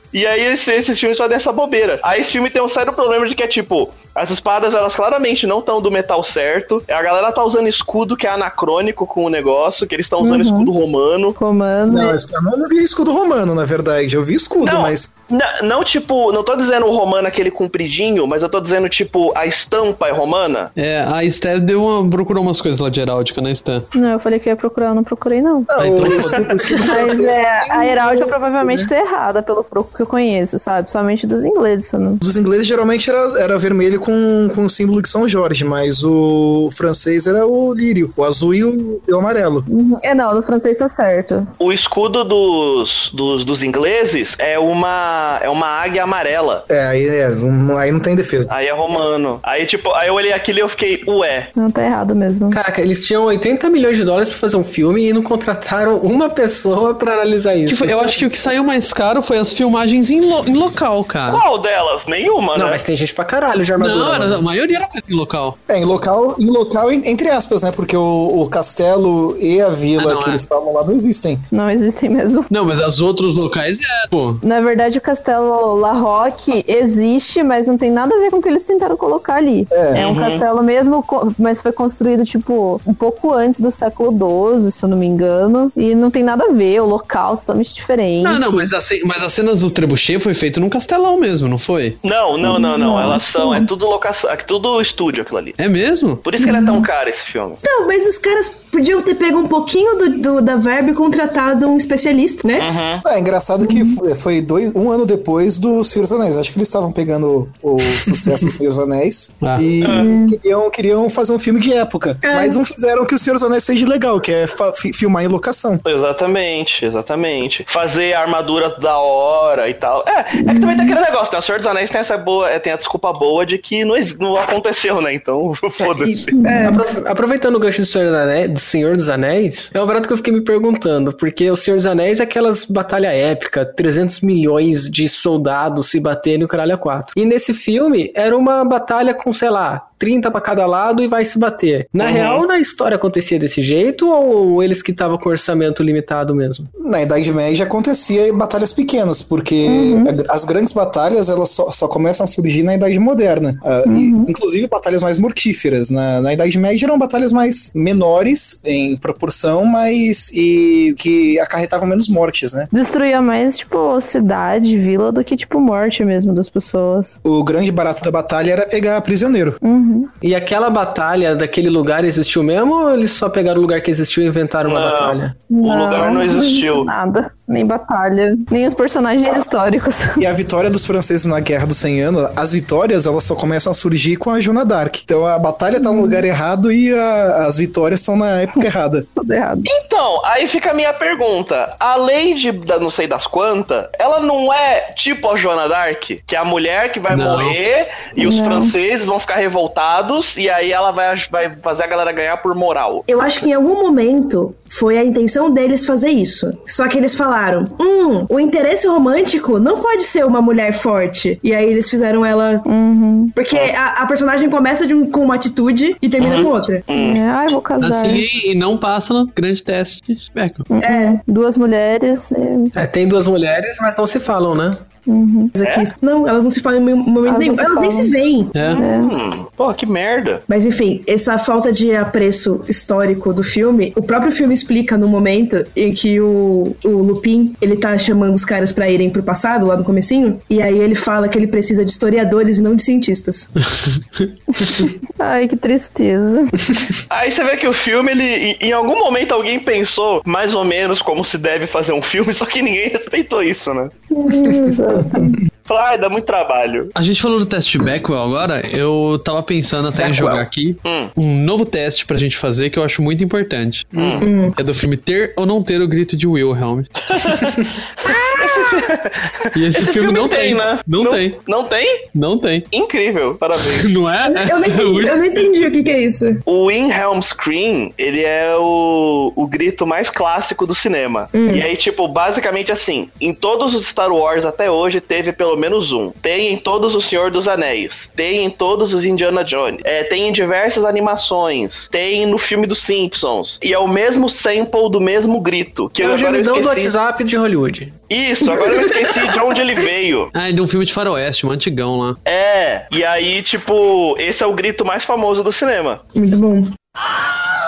E aí esse- esses filmes fazem essa bobeira. Aí esse filme tem um sério problema de que é tipo, as espadas elas claramente não estão do metal certo. A galera tá usando escudo que é anacrônico com o negócio, que eles estão usando escudo romano. Comando. Não, eu não, não vi escudo romano, na verdade. Eu vi escudo, Não. mas. N- não tipo, não tô dizendo o romano aquele compridinho, mas eu tô dizendo tipo a estampa é romana. É, a Steph deu uma, procurou umas coisas lá de heráldica, né, Stan? Não, eu falei que ia procurar, eu não procurei, não. Não, Ah, então o foda-se. escudo, o escudo Mas francês é, a Heráldica provavelmente tá errada pelo pouco que eu conheço, sabe? Somente dos ingleses, se eu não. dos ingleses geralmente era, era vermelho com, com o símbolo de São Jorge, mas o francês era o lírio, o azul e o, e o amarelo. É, não, no francês tá certo. O escudo dos, dos, dos ingleses é uma é uma águia amarela. É, aí, é, não- aí não tem defesa. Aí é romano. Aí tipo, aí eu olhei aquilo e eu fiquei, ué. Não, tá errado mesmo. Caraca, eles tinham 80 milhões de dólares pra fazer um filme e não contrataram uma pessoa pra analisar Que isso. foi- eu acho que o que saiu mais caro foi as filmagens em, lo- em local, cara. Qual delas? Nenhuma, Não, né? mas tem gente pra caralho de armadura. Não, era, mano. a maioria era feita em local. É, em local, em local, en- entre aspas, né? Porque o, o castelo e a vila Ah, não, que é. eles falam lá não existem. Não existem mesmo. Não, mas as outros locais é, pô. Na verdade, o castelo La Roque existe, mas não tem nada a ver com o que eles tentaram colocar ali. É, Uhum. um castelo mesmo, co- mas foi construído, tipo, um pouco antes do século XII, se eu não me engano. E não tem nada a ver, o local é totalmente diferente. Não, não, mas, as ce- mas as cenas do Trebuchet foi feito num castelão mesmo, não foi? Não, não, não, não. Não, Elas são. É tudo locação. É tudo estúdio aquilo ali. É mesmo? Por isso que ele é tão caro esse filme. Não, mas os caras podiam ter pego um pouquinho do, do- da verba e contratado um especialista, né? É engraçado que f- foi dois, um ano depois do Senhor dos Anéis. Acho que eles estavam pegando o sucesso do Senhor dos Anéis Ah. e queriam, queriam fazer um filme de época. Mas não fizeram o que o Senhor dos Anéis fez de legal, que é fa- fi- filmar em locação. Exatamente, exatamente. Fazer armadura da hora e tal. É, é que também tem aquele negócio, né? O Senhor dos Anéis tem essa boa, é, tem a desculpa boa de que não, ex- não aconteceu, né? Então, foda-se. É. Apro- Aproveitando o gancho do Senhor, dos Ane- do Senhor dos Anéis, é uma parada que eu fiquei me perguntando, porque o Senhor dos Anéis é aquelas batalha épica, 300 milhões de soldados se batendo e o caralho a quatro. E nesse filme, era uma batalha com, sei lá, 30 pra cada lado e vai se bater. Na Uhum. real, na história acontecia desse jeito ou eles que estavam com orçamento limitado mesmo? Na Idade Média acontecia batalhas pequenas, porque a- as grandes batalhas elas só, só começam a surgir na Idade Moderna. Ah, e, inclusive batalhas mais mortíferas. Na, na Idade Média eram batalhas mais menores em proporção, mas e que acarretavam menos mortes, né? Destruía mais, tipo, cidade, vila, do que, tipo, morte mesmo das pessoas. O grande barato da batalha era pegar prisioneiro. Uhum. E aquela batalha daquele lugar existiu mesmo ou eles só pegaram o lugar que existiu e inventaram uma Não. batalha? O lugar não existiu. Nada. Nem batalha. Nem os personagens históricos. E a vitória dos franceses na Guerra dos 100 Anos, as vitórias elas só começam a surgir com a Joana d'Arc. Então a batalha tá no lugar errado e a- as vitórias estão na época errada. Tudo errado. Então, aí fica a minha pergunta. A Lady da não sei das quantas, ela não é tipo a Joana Dark, que é a mulher que vai Não. morrer e os Não. franceses vão ficar revoltados e aí ela vai, vai fazer a galera ganhar por moral. Eu acho que em algum momento foi a intenção deles fazer isso. Só que eles falaram: hum, o interesse romântico não pode ser uma mulher forte. E aí eles fizeram ela. Uhum. Porque a, a personagem começa de um- com uma atitude e termina com outra. Hum. É, ai, vou casar. Assim, e não passa no grande teste de Beckman. É. Duas mulheres. é, É, tem duas mulheres, mas não se falam, né? mas aqui- Não, elas não se falam em mo- momento Elas nenhum. não se Elas nem se falam. veem. É. Hum, pô, que merda. Mas enfim, essa falta de apreço histórico do filme, o próprio filme explica no momento em que o, o Lupin, ele tá chamando os caras pra irem pro passado, lá no comecinho, e aí ele fala que ele precisa de historiadores e não de cientistas. Ai, que tristeza. Aí você vê que o filme, ele. Em em algum momento alguém pensou mais ou menos como se deve fazer um filme, só que ninguém respeitou isso, né? Falar, ai, dá muito trabalho. A gente falou do teste de Beckwell agora, eu tava pensando até em Beckwell. jogar aqui Hum. um novo teste pra gente fazer que eu acho muito importante. É do filme Ter ou Não Ter o Grito de Wilhelm. e esse, filme, não tem, né? Não, tem, Não tem? não tem. Incrível, parabéns. Não é? Eu não entendi, eu não entendi o que, que é isso. O In-Helm Scream, ele é o, o grito mais clássico do cinema. Hum. E aí, tipo, basicamente assim, em todos os Star Wars até hoje teve pelo menos um. Tem em todos os Senhor dos Anéis, tem em todos os Indiana Jones, é, tem em diversas animações, tem no filme dos Simpsons. E é o mesmo sample do mesmo grito. Que é o eu agora eu gemidão do esqueci. WhatsApp de Hollywood. Isso, agora eu esqueci de onde ele veio. Ah, é de um filme de faroeste, um antigão lá. É, e aí, tipo, esse é o grito mais famoso do cinema. Muito bom.